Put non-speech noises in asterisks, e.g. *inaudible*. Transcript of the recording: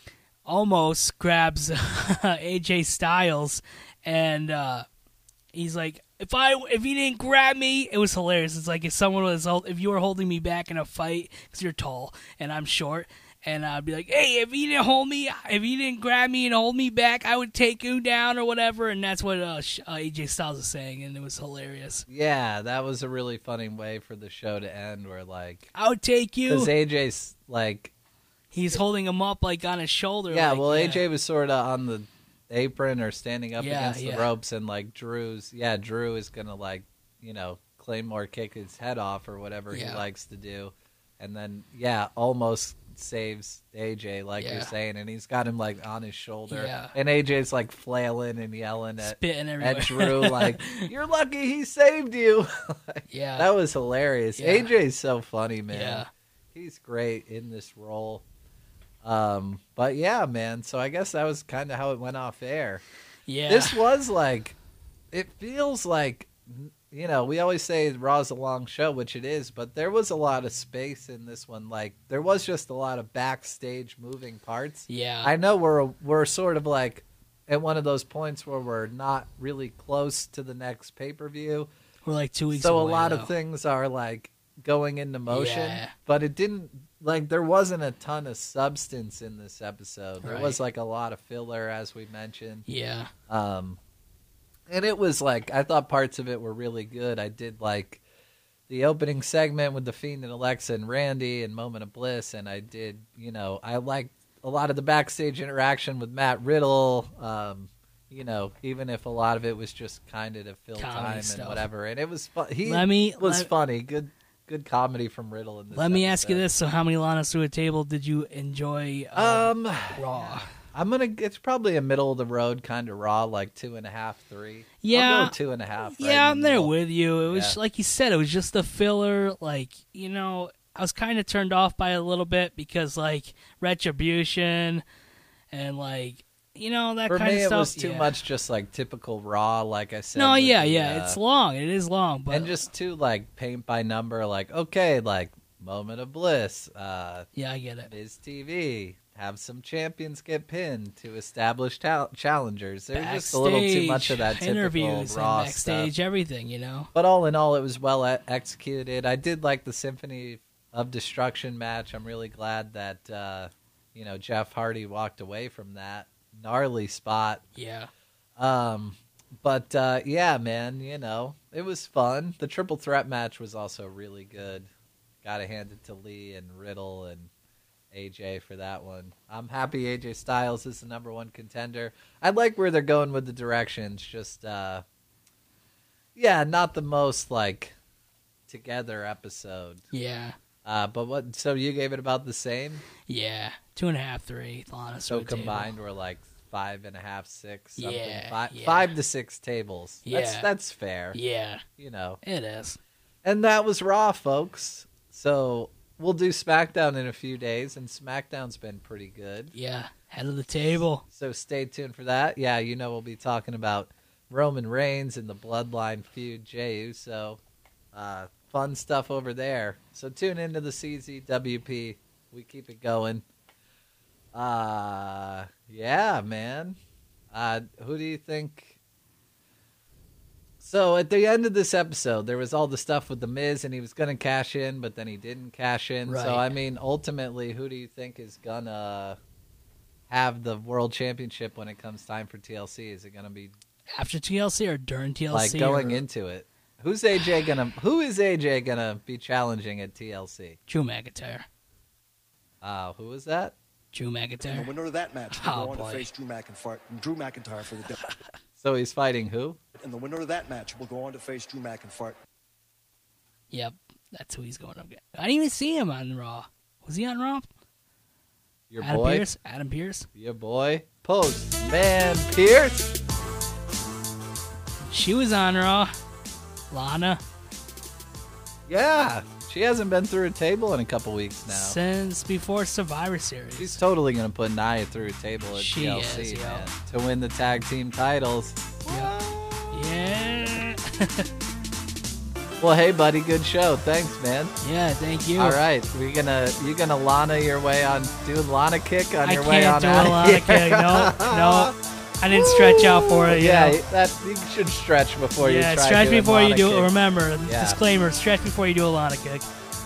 almost grabs *laughs* AJ Styles, and uh, he's like. If I if he didn't grab me, it was hilarious. It's like if someone was hol- if you were holding me back in a fight because you're tall and I'm short, and I'd be like, "Hey, if he didn't hold me, if he didn't grab me and hold me back, I would take you down or whatever." And that's what uh, Sh- uh, AJ Styles is saying, and it was hilarious. Yeah, that was a really funny way for the show to end where like I would take you. cuz AJ's like He's holding him up like on his shoulder. Yeah, like, well AJ was sort of on the apron or standing up Yeah, against yeah. the ropes and like Drew's yeah, Drew is going to like, you know, Claymore kick his head off or whatever he Yeah. likes to do. And then yeah, almost saves AJ like Yeah. you're saying and he's got him like on his shoulder. Yeah. And AJ's like flailing and yelling at spitting everywhere. at Drew like you're lucky he saved you. *laughs* yeah, that was hilarious. Uh, Yeah. AJ's so funny, man yeah, he's great in this role. Um, but yeah, man. So I guess that was kind of how it went off air. yeah. This was like, it feels like, you know, we always say Raw's a long show, which it is, but there was a lot of space in this one. Like there was just a lot of backstage moving parts. yeah, I know we're we're sort of like at one of those points where we're not really close to the next pay per view, we're like two weeks. so a away, lot though. of things are like going into motion Yeah. but it didn't like there wasn't a ton of substance in this episode there was like a lot of filler as we mentioned Yeah, um and it was like i thought parts of it were really good i did like the opening segment with the fiend and alexa and randy and moment of bliss and i did you know i liked a lot of the backstage interaction with Matt Riddle. Um, you know, even if a lot of it was just kind of to fill Comedy time stuff. and whatever, and it was fun. He Let me- was let- funny. Good, good comedy from Riddle. In this Let me ask you episode. this: So, how many Lana's through a table did you enjoy? Uh, Um, Raw. I'm gonna. It's probably a middle of the road kind of raw, like two and a half, three. I'll Yeah. go two and a half. right yeah, in I'm the there middle. with you. It was Yeah. like you said, it was just a filler. Like you know, I was kind of turned off by it a little bit because like retribution and like you know that For kind of me, it stuff. was too yeah. much, just like typical raw. Like I said, No, with yeah, the, yeah, uh, it's long. It is long, but and just too like paint by number. Like okay, like moment of bliss. Uh, yeah, I get it. Miz TV have some champions get pinned to establish ta- challengers. There's just a little too much of that Backstage typical interviews raw and backstage stuff. everything. You know, But all in all, it was well e- executed. I did like the Symphony of Destruction match. I'm really glad that uh, you know Jeff Hardy walked away from that gnarly spot. yeah. Um, but uh, yeah, man, you know it was fun. The triple threat match was also really good. Got to hand it to Lee and Riddle and AJ for that one. I'm happy AJ Styles is the number one contender. I like where they're going with the directions. Just uh, yeah, not the most like together episode. Yeah, Uh, but what? So you gave it about the same. yeah. Two and a half, three. Lana So Sweet Table. combined, we're like five and a half, six, something. Yeah, five, yeah. five to six tables. Yeah. That's that's fair, Yeah, you know. it is. And that was Raw, folks. So we'll do SmackDown in a few days, and SmackDown's been pretty good. Yeah, head of the table. So stay tuned for that. Yeah, you know we'll be talking about Roman Reigns and the Bloodline feud, Jey Uso. Uh, fun stuff over there. So tune into the CZWP. We keep it going. Uh, yeah, man. Uh, who do you think? So at the end of this episode, there was all the stuff with the Miz, and he was gonna cash in, but then he didn't cash in. So Right. I mean, ultimately, who do you think is gonna have the world championship when it comes time for TLC? Is it gonna be After TLC or during TLC? like going or into it? Who's AJ gonna? Who is AJ gonna be challenging at TLC? Drew McIntyre. Uh, who is that? Drew And the McIntyre. winner of that match will Oh, go on boy. to face Drew McIntyre, Drew McIntyre for the w- So he's fighting who? and the winner of that match will go on to face Drew McIntyre. Yep, that's who he's going up against. I didn't even see him on Raw. Was he on Raw? Your Adam boy. Pierce. Adam Pierce. Your boy. Post man Pierce. She was on Raw. Lana Yeah, she hasn't been through a table in a couple weeks now. since before Survivor Series. She's totally gonna put Nia through a table at She TLC is, yeah. man, to win the tag team titles. Yep. Yeah. *laughs* Well, hey, buddy, good show. Thanks, man. yeah. Thank you. All right, we're gonna you gonna Lana your way on do Lana kick on I your can't way on do out a of Lana here. kick. No, no. *laughs* I didn't stretch out for it. you yeah, know? that you should stretch before you yeah, try stretch doing before you Lana do kick. it. Remember, Yeah. disclaimer: stretch before you do a Lana kick.